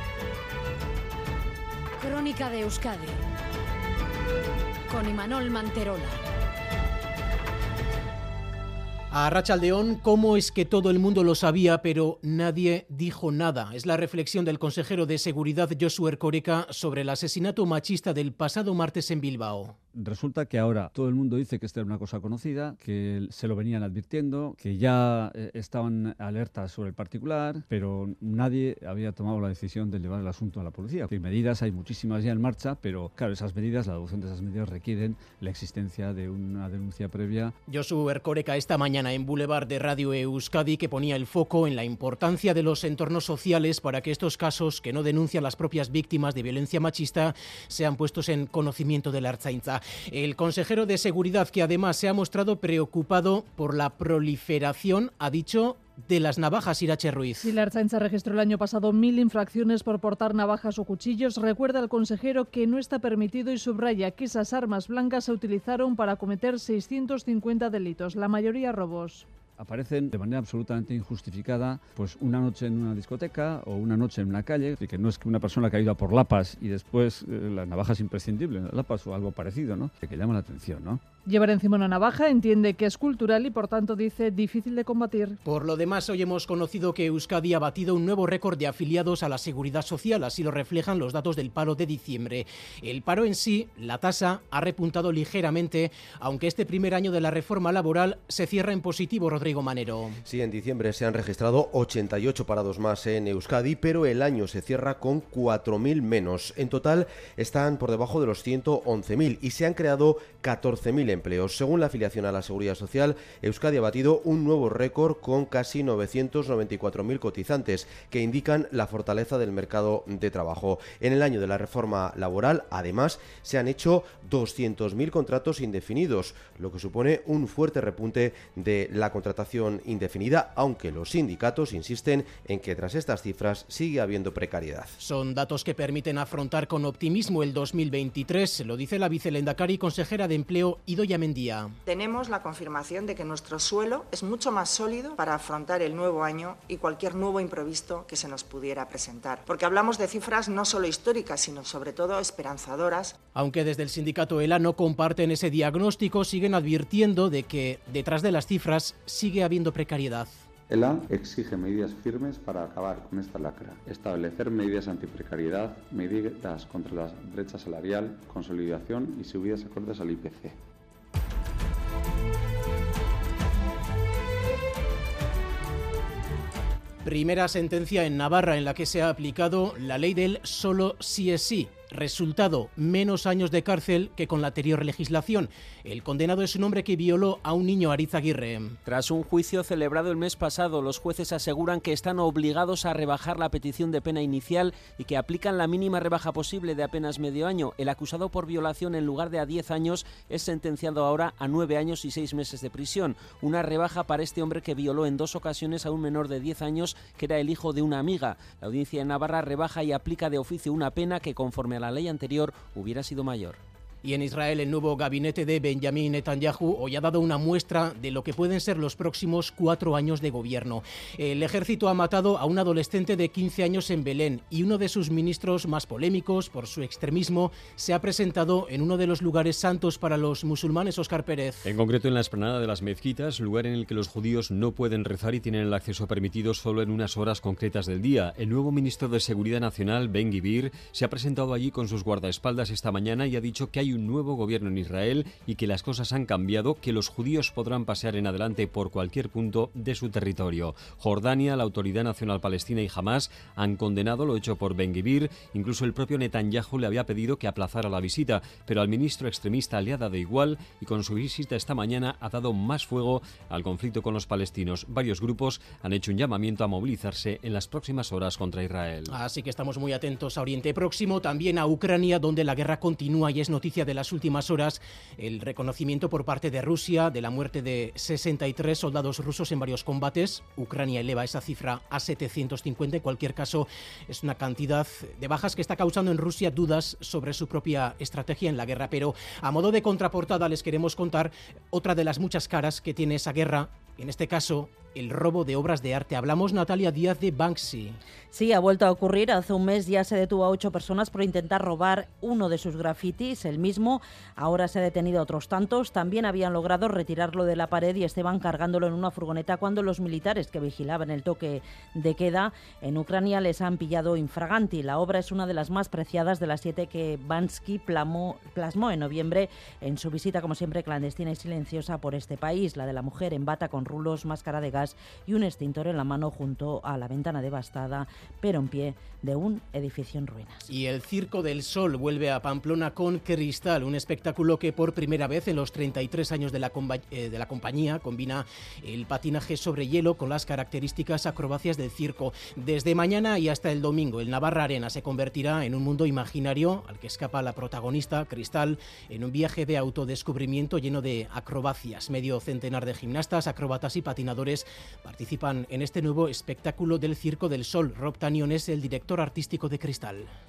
Crónica de Euskadi con Imanol Manterola. A Rachaldeón, ¿cómo es que todo el mundo lo sabía, pero nadie dijo nada? Es la reflexión del consejero de Seguridad Josué Ercoreca sobre el asesinato machista del pasado martes en Bilbao. Resulta que ahora todo el mundo dice que esta era una cosa conocida, que se lo venían advirtiendo, que ya eh, estaban alertas sobre el particular, pero nadie había tomado la decisión de llevar el asunto a la policía. Hay medidas, hay muchísimas ya en marcha, pero claro, esas medidas, la adopción de esas medidas requieren la existencia de una denuncia previa. Josu Ercoreca esta mañana en Boulevard de Radio Euskadi que ponía el foco en la importancia de los entornos sociales para que estos casos que no denuncian las propias víctimas de violencia machista sean puestos en conocimiento de la Arzainza. El consejero de Seguridad, que además se ha mostrado preocupado por la proliferación, ha dicho de las navajas Irache Ruiz. Si la Arzainza registró el año pasado mil infracciones por portar navajas o cuchillos, recuerda al consejero que no está permitido y subraya que esas armas blancas se utilizaron para cometer 650 delitos, la mayoría robos aparecen de manera absolutamente injustificada, pues una noche en una discoteca o una noche en una calle, y que no es que una persona que ha ido a por lapas y después eh, la navaja es imprescindible, lapas o algo parecido, ¿no? Que llama la atención, ¿no? Llevar encima una navaja entiende que es cultural y por tanto dice difícil de combatir. Por lo demás, hoy hemos conocido que Euskadi ha batido un nuevo récord de afiliados a la seguridad social, así lo reflejan los datos del paro de diciembre. El paro en sí, la tasa, ha repuntado ligeramente, aunque este primer año de la reforma laboral se cierra en positivo, Rodrigo Manero. Sí, en diciembre se han registrado 88 parados más en Euskadi, pero el año se cierra con 4.000 menos. En total están por debajo de los 111.000 y se han creado 14.000 empleos. Según la afiliación a la Seguridad Social, Euskadi ha batido un nuevo récord con casi 994.000 cotizantes, que indican la fortaleza del mercado de trabajo. En el año de la reforma laboral, además, se han hecho 200.000 contratos indefinidos, lo que supone un fuerte repunte de la contratación indefinida, aunque los sindicatos insisten en que tras estas cifras sigue habiendo precariedad. Son datos que permiten afrontar con optimismo el 2023, lo dice la vicelendacari consejera de Empleo Ido tenemos la confirmación de que nuestro suelo es mucho más sólido para afrontar el nuevo año y cualquier nuevo imprevisto que se nos pudiera presentar. Porque hablamos de cifras no solo históricas, sino sobre todo esperanzadoras. Aunque desde el sindicato ELA no comparten ese diagnóstico, siguen advirtiendo de que detrás de las cifras sigue habiendo precariedad. ELA exige medidas firmes para acabar con esta lacra, establecer medidas antiprecariedad, medidas contra la brecha salarial, consolidación y subidas acordes al IPC. Primera sentencia en Navarra en la que se ha aplicado la ley del solo sí es sí. Resultado, menos años de cárcel que con la anterior legislación. El condenado es un hombre que violó a un niño Ariz Aguirre. Tras un juicio celebrado el mes pasado, los jueces aseguran que están obligados a rebajar la petición de pena inicial y que aplican la mínima rebaja posible de apenas medio año. El acusado por violación en lugar de a 10 años es sentenciado ahora a 9 años y 6 meses de prisión. Una rebaja para este hombre que violó en dos ocasiones a un menor de 10 años que era el hijo de una amiga. La audiencia de Navarra rebaja y aplica de oficio una pena que conforme a la ley anterior hubiera sido mayor. Y en Israel el nuevo gabinete de Benjamin Netanyahu hoy ha dado una muestra de lo que pueden ser los próximos cuatro años de gobierno. El ejército ha matado a un adolescente de 15 años en Belén y uno de sus ministros más polémicos por su extremismo se ha presentado en uno de los lugares santos para los musulmanes, Oscar Pérez. En concreto en la esplanada de las mezquitas, lugar en el que los judíos no pueden rezar y tienen el acceso permitido solo en unas horas concretas del día. El nuevo ministro de Seguridad Nacional, Ben Gibir, se ha presentado allí con sus guardaespaldas esta mañana y ha dicho que hay un nuevo gobierno en Israel y que las cosas han cambiado, que los judíos podrán pasear en adelante por cualquier punto de su territorio. Jordania, la Autoridad Nacional Palestina y Hamas han condenado lo hecho por Ben Gvir. Incluso el propio Netanyahu le había pedido que aplazara la visita, pero al ministro extremista le ha dado igual y con su visita esta mañana ha dado más fuego al conflicto con los palestinos. Varios grupos han hecho un llamamiento a movilizarse en las próximas horas contra Israel. Así que estamos muy atentos a Oriente Próximo, también a Ucrania, donde la guerra continúa y es noticia de las últimas horas el reconocimiento por parte de Rusia de la muerte de 63 soldados rusos en varios combates. Ucrania eleva esa cifra a 750. En cualquier caso, es una cantidad de bajas que está causando en Rusia dudas sobre su propia estrategia en la guerra. Pero a modo de contraportada les queremos contar otra de las muchas caras que tiene esa guerra, en este caso el robo de obras de arte. Hablamos, Natalia Díaz, de Banksy. Sí, ha vuelto a ocurrir. Hace un mes ya se detuvo a ocho personas por intentar robar uno de sus grafitis, el mismo. Ahora se ha detenido otros tantos. También habían logrado retirarlo de la pared y estaban cargándolo en una furgoneta cuando los militares que vigilaban el toque de queda en Ucrania les han pillado infraganti. La obra es una de las más preciadas de las siete que Bansky plasmó en noviembre en su visita, como siempre, clandestina y silenciosa por este país. La de la mujer en bata con rulos, máscara de gas y un extintor en la mano junto a la ventana devastada pero en pie de un edificio en ruinas. Y el Circo del Sol vuelve a Pamplona con Cristal, un espectáculo que por primera vez en los 33 años de la, eh, de la compañía combina el patinaje sobre hielo con las características acrobacias del circo. Desde mañana y hasta el domingo, el Navarra Arena se convertirá en un mundo imaginario al que escapa la protagonista, Cristal, en un viaje de autodescubrimiento lleno de acrobacias. Medio centenar de gimnastas, acróbatas y patinadores participan en este nuevo espectáculo del Circo del Sol. Rob Tanion es el director artístico de Cristal